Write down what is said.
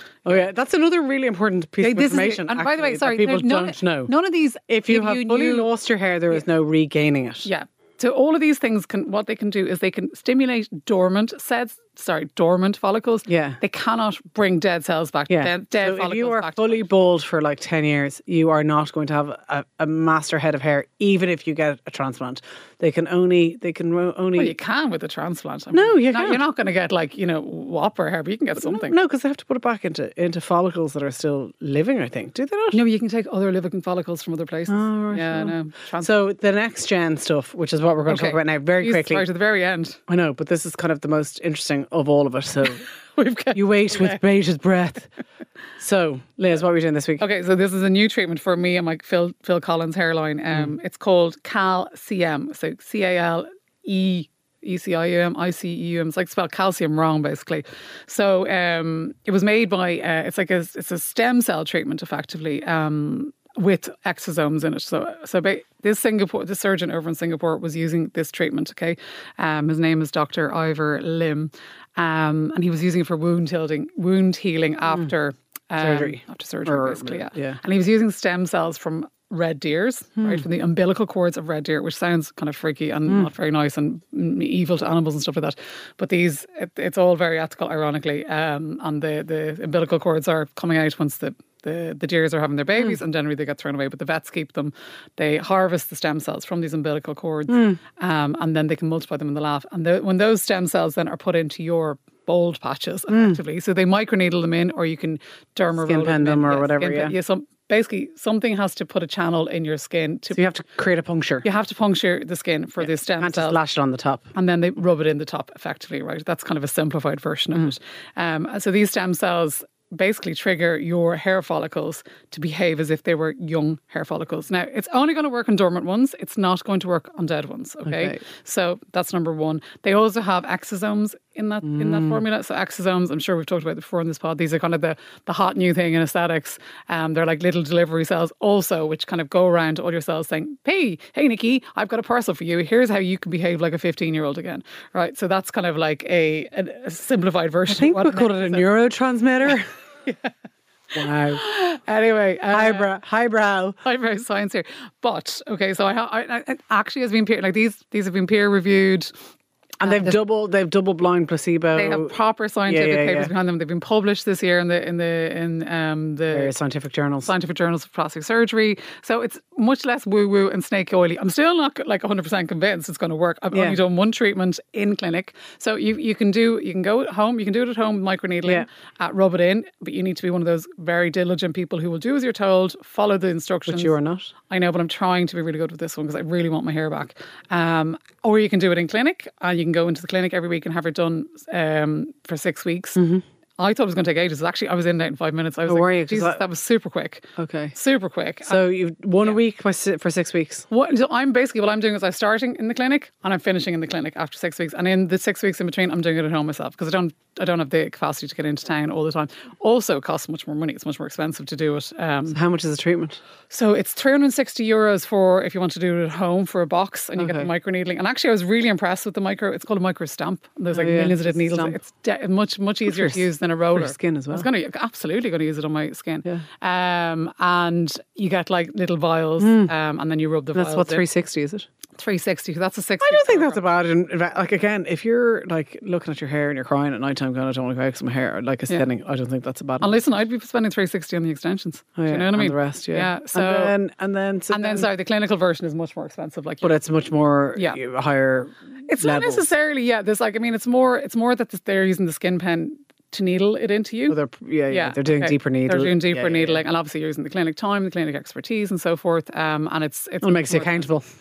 Oh yeah, that's another really important piece Hey, of this is- information. and by the way, actually, that sorry, people there's none- don't know. none of these If you give have you fully new- lost your hair, there is no regaining it. Yeah. So all of these things can what they can do is they can stimulate dormant cells. Sorry, dormant follicles. Yeah. They cannot bring dead cells back. Yeah. Dead, dead so if follicles you are back. fully bald for like 10 years, you are not going to have a, a master head of hair, even if you get a transplant. They can only, they can ro- only, well, you can with a transplant. I No, you not- can't. You're not going to get like you know whopper hair, but you can get something. no, because they have to put it back into, into follicles that are still living, I think. Do they not? No, you can take other living follicles from other places. Oh, right, yeah, well. no. Trans- So the next gen stuff, which is what we're going to talk about now very Jesus, quickly. Right at the very end. I know, but this is kind of the most interesting of all of it. So We've got you wait with bated breath. So, Liz, what are we doing this week? Okay, so this is a new treatment for me and my Phil Phil Collins hairline. Mm. Um, It's called Cal CM. So C A L E E C I U M I C E U M. It's like spelled calcium wrong, basically. So um, it was made by uh, it's like a it's a stem cell treatment, effectively. Um, with exosomes in it. So, so ba- this Singapore, the surgeon over in Singapore was using this treatment. Okay, um, his name is Dr. Ivor Lim, um, and he was using it for wound healing, wound healing after um, Mm. Surgery. after surgery, Or- basically. Yeah. yeah. Hmm. and he was using stem cells from red deers, right, from the umbilical cords of red deer, which sounds kind of freaky and not very nice and mm, evil to animals and stuff like that. But these, it, it's all very ethical, ironically, um, and the the umbilical cords are coming out once the the, the deers are having their babies Hmm. and generally they get thrown away, but the vets keep them. They harvest the stem cells from these umbilical cords Hmm. um, and then they can multiply them in the lab. And tho- when those stem cells then are put into your bald patches effectively, so they microneedle them in or you can derma Hmm. Skin roll pen them in. or Yeah, whatever, skin pen- yeah. yeah some, basically something has to put a channel in your skin to. So you have to create a puncture. you have to puncture the skin for the stem Can't just cells lash it on the top. and then they rub it in the top effectively, right? That's kind of a simplified version of Mm. it. Um, so these stem cells basically trigger your hair follicles to behave as if they were young hair follicles. Now, it's only going to work on dormant ones. It's not going to work on dead ones, okay? Okay. So that's number 1. They also have exosomes in that in Mm. that formula. So exosomes, I'm sure we've talked about before in this pod. These are kind of the the hot new thing in aesthetics. Um, they're like little delivery cells also which kind of go around to all your cells saying, "Hey, hey Nikki, I've got a parcel for you. Here's how you can behave like a 15-year-old again." Right? So that's kind of like a, an- a simplified version I think of we what call it a neurotransmitter. Wow. Anyway, uh, Highbrow. Highbrow. eyebrow science here. But okay, so I, ha- I, I it actually has been peer like these these have been peer reviewed. And they've double they've double blind placebo. Uh, They have proper scientific yeah, papers yeah. behind them. They've been published this year in the in the in um the various scientific journals. scientific journals of plastic surgery. So it's much less woo woo and snake oily. I'm still not like 100% convinced it's going to work. I've Yeah. only done one treatment in clinic. So you, you can do, you can go at home, you can do it at home, microneedling, uh, rub it in, but you need to be one of those very diligent people who will do as you're told, follow the instructions. But you are not. I know, but I'm trying to be really good with this one because I really want my hair back. Um, or you can do it in clinic, and you can go into the clinic every week and have it done um, for six weeks. I thought it was going to take ages. Actually, I was in and out in five minutes. I was Oh, like, Mm-hmm. were you? 'Cause Jesus, I- that was super quick. Okay. Super quick. So, So you've one a week for si- for six weeks. what, so I'm basically what I'm doing is I'm starting in the clinic and I'm finishing in the clinic after six weeks, and in the six weeks in between, I'm doing it at home myself because I don't I don't have the capacity to get into town all the time. Also, it costs much more money. It's much more expensive to do it. Um, How much is the treatment? so it's 360 euros for if you want to do it at home for a box and you get the microneedling. And actually, I was really impressed with the micro. It's called a micro stamp. And there's like Oh, yeah, millions of different needles. stamp. It's de- much much easier your to use than a s- for your roller. skin as I was well. going to absolutely going to use it on my skin. Um, and you get like little vials, um, and then you rub the Hmm. That's vials. what in. three sixty is it? 360. That's a six. I don't think that's a bad. in- in fact, Like again, if you're like looking at your hair and you're crying at night time, going, I don't want to go out 'cause my hair or, like is thinning. I don't think that's a bad. And listen, I'd be spending 360 on the extensions. Oh, Do yeah, you know what I and mean? The rest, yeah. Yeah. So and then and then, so then- sorry, the clinical version is much more expensive. Like, but it's much more Yeah. you- higher. It's level. not necessarily, yeah. There's like, I mean, it's more, it's more that they're using the skin pen to needle it into you. So Oh, they're- yeah, yeah, they're doing okay. deeper needle. They're doing Yeah, deeper yeah, yeah. needling, and obviously you're using the clinic time, the clinic expertise, and so forth. Um, and it's, it's It makes you more- accountable.